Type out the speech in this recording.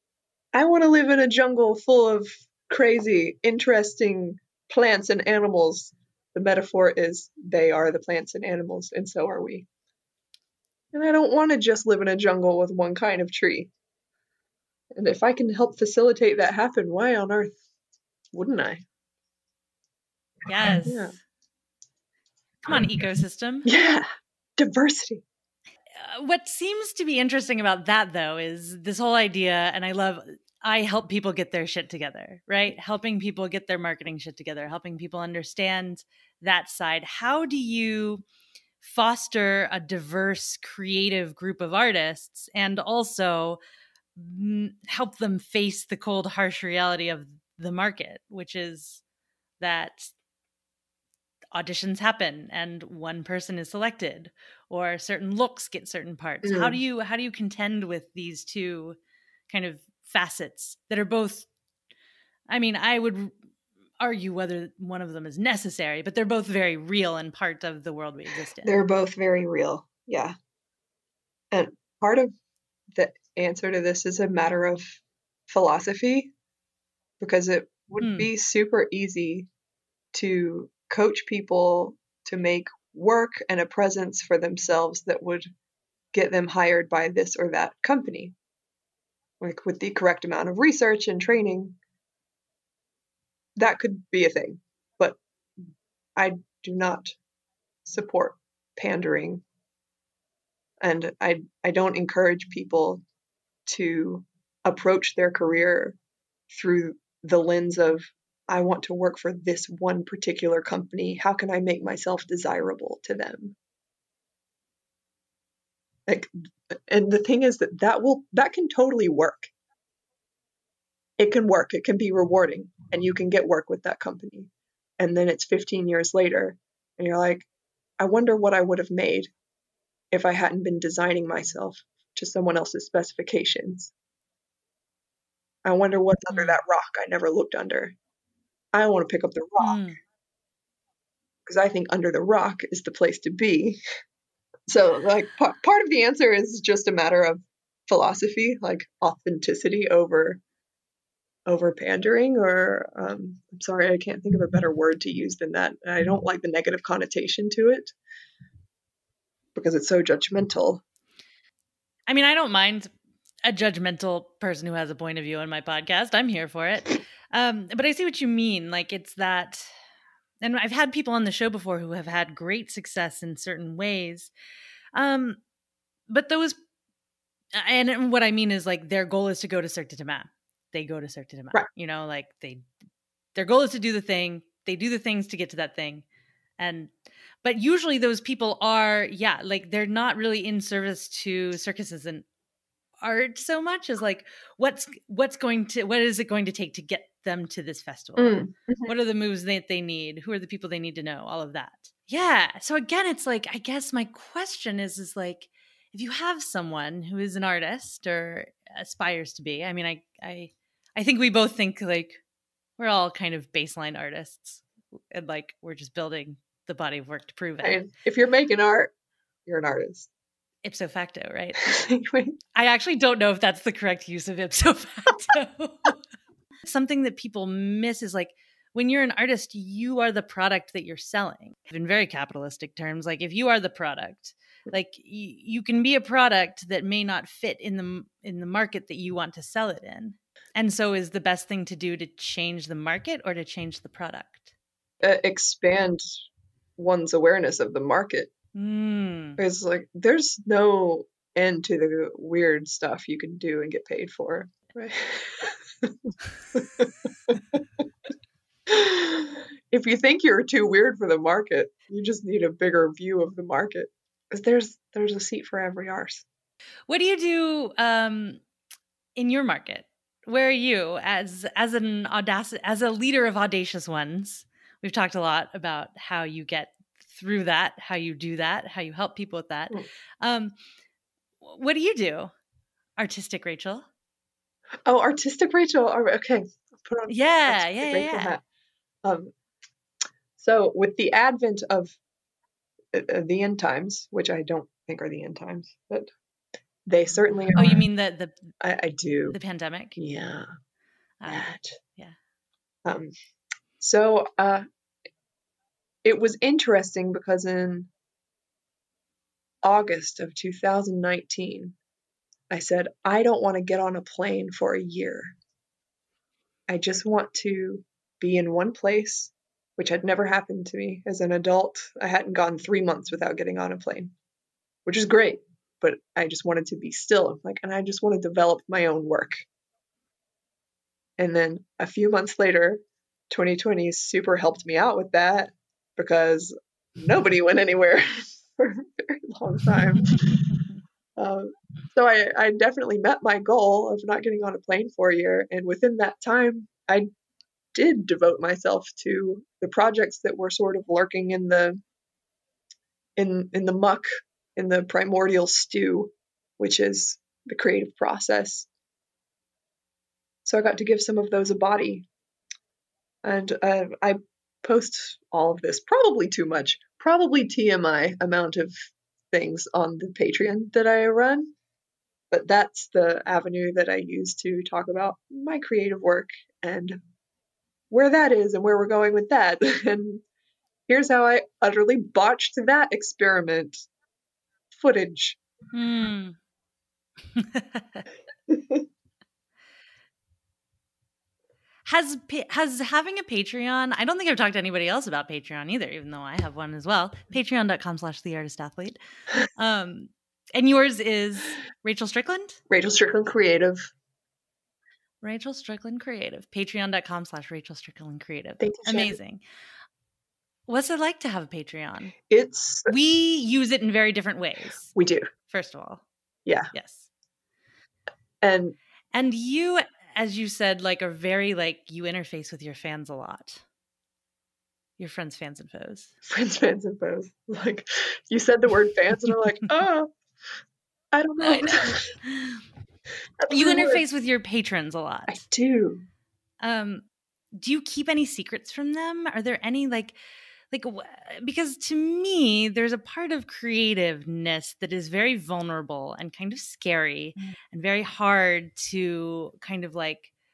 I want to live in a jungle full of crazy, interesting plants and animals. The metaphor is they are the plants and animals, and so are we. And I don't want to just live in a jungle with one kind of tree. And if I can help facilitate that happen, why on earth wouldn't I? yes Yeah. come on ecosystem Yeah, diversity. Uh, what seems to be interesting about that though is this whole idea and i love i help people get their shit together right? Helping people get their marketing shit together helping people understand that side. How do you foster a diverse creative group of artists and also mm, help them face the cold harsh reality of the market which is that auditions happen and one person is selected or certain looks get certain parts how Mm. do you how do you contend with these two kind of facets that are both i mean i would argue whether one of them is necessary but they're both very real and part of the world we exist in They're both very real. Yeah. And part of the answer to this is a matter of philosophy because it would Hmm. be super easy to coach people to make work and a presence for themselves that would get them hired by this or that company. Like with the correct amount of research and training, that could be a thing. But I do not support pandering. And I I don't encourage people to approach their career through the lens of I want to work for this one particular company. How can I make myself desirable to them? Like, and the thing is that that will that can totally work. It can work. It can be rewarding, and you can get work with that company. And then it's 15 years later, and you're like, I wonder what I would have made if I hadn't been designing myself to someone else's specifications. I wonder what's under Mm. that rock I never looked under. I want to pick up the rock Mm. because I think under the rock is the place to be. So, like, p- part of the answer is just a matter of philosophy, like authenticity over over pandering. Or, um, I'm sorry, I can't think of a better word to use than that. I don't like the negative connotation to it because it's so judgmental. I mean, I don't mind a judgmental person who has a point of view on my podcast. I'm here for it. Um, but I see what you mean. Like it's that, and I've had people on the show before who have had great success in certain ways. Um, but those, and what I mean is like their goal is to go to Cirque du Demain. They go to Cirque du Demain. Right. You know, like they, their goal is to do the thing. They do the things to get to that thing, and but usually those people are yeah like they're not really in service to circuses and art so much as like what's what's going to what is it going to take to get them to this festival? Mm. what are the moves that they need? Who are the people they need to know? All of that. Yeah so again it's like i guess my question is is like if you have someone who is an artist or aspires to be i mean i i i think we both think like we're all kind of baseline artists and like we're just building the body of work to prove it. If you're making art, you're an artist. ipso facto right? I actually don't know if that's the correct use of ipso facto. Something that people miss is like when you're an artist, you are the product that you're selling. In very capitalistic terms, like if you are the product, like y- you can be a product that may not fit in the in the market that you want to sell it in. And so is the best thing to do to change the market or to change the product? uh, expand one's awareness of the market. Mm. It's like there's no end to the weird stuff you can do and get paid for. Right? if you think you're too weird for the market, you just need a bigger view of the market. Because there's there's a seat for every arse. What do you do um, in your market? Where are you as as an audacious as a leader of audacious ones? We've talked a lot about how you get through that, how you do that, how you help people with that. Mm. Um, what do you do, artistic Rachel? Oh, artistic Rachel. Okay. Put on Yeah, yeah, yeah, Rachel yeah. hat. Um, so with the advent of uh, uh, the end times, which I don't think are the end times, but they certainly are. Oh, you mean the the I, I do. the pandemic? yeah, Uh, that. yeah. Um, so uh, it was interesting because in August of 2019, I said, I don't want to get on a plane for a year. I just want to be in one place, which had never happened to me as an adult. I hadn't gone three months without getting on a plane, which is great, but I just wanted to be still. Like, and I just want to develop my own work. And then a few months later, 2020 super helped me out with that because nobody went anywhere for a very long time. Um, so I, I definitely met my goal of not getting on a plane for a year, and within that time, I did devote myself to the projects that were sort of lurking in the in in the muck, in the primordial stew, which is the creative process. So I got to give some of those a body, and uh, I post all of this probably too much, probably TMI amount of things on the Patreon that I run. But that's the avenue that I use to talk about my creative work and where that is and where we're going with that. And here's how I utterly botched that experiment footage. Hmm. has has having a Patreon? I don't think I've talked to anybody else about Patreon either, even though I have one as well. Patreon.com slash the artist athlete. Um, and yours is Rachel Strickland? Rachel Strickland Creative. Rachel Strickland Creative. Patreon.com slash Rachel Strickland Creative. Thank you, Amazing. What's it like to have a Patreon? It's We use it in very different ways, we do. first of all. Yeah. Yes. And And you, as you said, like are very like you interface with your fans a lot. Your friends, fans, and foes. friends, fans, and foes. Like you said the word fans, and I'm like, oh, I don't know. I know. You interface with your patrons a lot. I do. Um, do you keep any secrets from them? Are there any like, like because to me, there's a part of creativeness that is very vulnerable and kind of scary Mm. and very hard to kind of like.